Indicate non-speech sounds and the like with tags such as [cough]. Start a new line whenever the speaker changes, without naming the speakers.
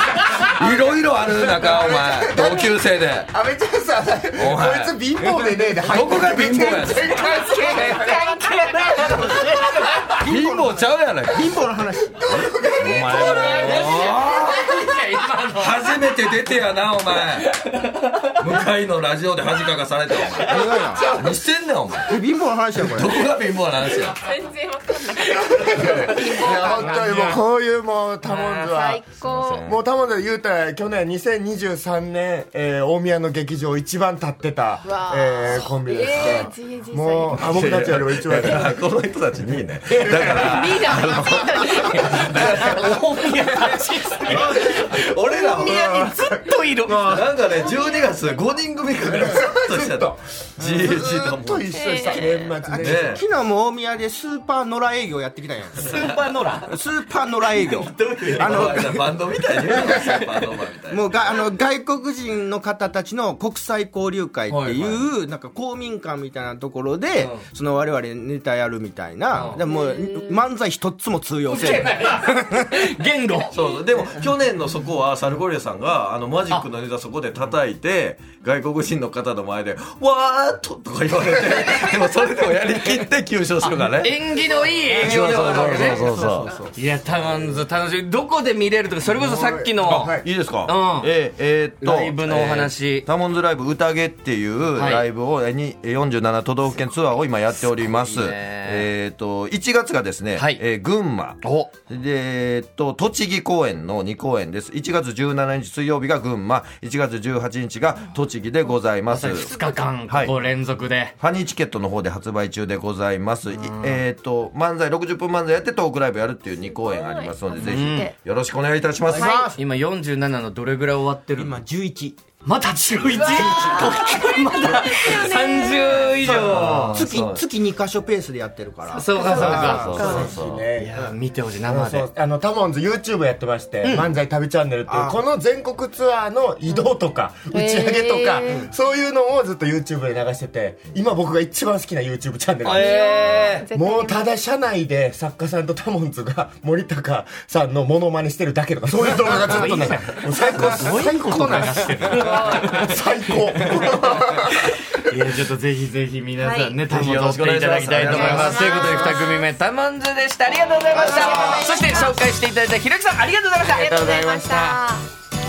いろいろある中お前同級生で
阿部ちゃんさ
お前
こいつ貧乏でねえで
[laughs]
入
どこが貧乏やねん
全然関係ない
貧乏ちゃうやない貧乏の話お前も初めて出てやなお前向かいのラジオで恥かかされたお前何してんねんお前
え貧乏の話やこれ
どこが貧乏な話や
全然わかんない
いや本当にもうこういうもうタモンズは
最高
もうタモンズ言うたら去年2023年、えー大宮の劇場一番立ってた
わ、ー
えーコンビです
え
ね
ー、GAG さん
もうあ僕たちよりも一番立
[laughs]
ってた
この人たちにいいねだから
リーダーのセットに
俺ら
宮にずっといる
なんかね12月5人組からずっとしちゃった GAG
ず
だ
っと
もんね
一緒にした年末ね
え
昨日も大宮でスーパー野良営業やってきたんや
スーパーノラ
スーパー野良営業
あのバンドみたいに言うなスーパーノーマンみたいに
もうがあの外国人の方たちの国際交流会っていう、なんか公民館みたいなところで、その我々ネタやるみたいな、でもう漫才一つも通用せえへ
言
ん
語
そうそうでも去年のそこはサルゴリアさんがあのマジックのネタそこで叩いて外国人の方の前で「わーっと」とか言われてでもそれでもやりきって急勝するからね
縁起のいい営業ではあるわけね
そうそうそう
いやタマンズ楽しいどこで見れるとかそれこそさっき
あ
の
はい
いいですか、
うん
えええーっと
ライブのお話
えータモンズライブ「宴」っていう
はい
ライブを、えーにえー47都道府県ツアーを今やっております
すごいね
えーっと1月がですね、
はい
えー群馬
お
でえーっと栃木公演の2公演です1月17日水曜日が群馬1月18日が栃木でございます
2日間
はい
ここ連続で
ファニーチケットの方で発売中でございます。いえっ、と、漫才、60分漫才やってトークライブやるっていう2公演ありますので、ぜひ、よろしくお願いいたします。
今47のどれぐらい終わってる
今11
まだ 11? 東京まだ30以上
月月2箇所ペースでやってるから
そうかそうか
そうそうそう。
ね
いや見てほしい生
そ
で
うあのタモンズ YouTube やってまして、漫才旅チャンネルっていうこの全国ツアーの移動とか、打ち上げとか、そういうのをずっと YouTube で流してて今僕が一番好きな YouTube チャンネルなんです
え
絶対
もうただ社内で作家さんとタモンズが森高さんのモノマネしてるだけとかそういう動画がずっとねもう最高最高なんです最高
ーいやちょっとぜひぜひ皆さんね、
は
タモンズを追っていただきたいと思いますということで2組目タモンズでしたありがとうございましたそして紹介していただいたひろゆきさんありがとうございました
ありがとうございました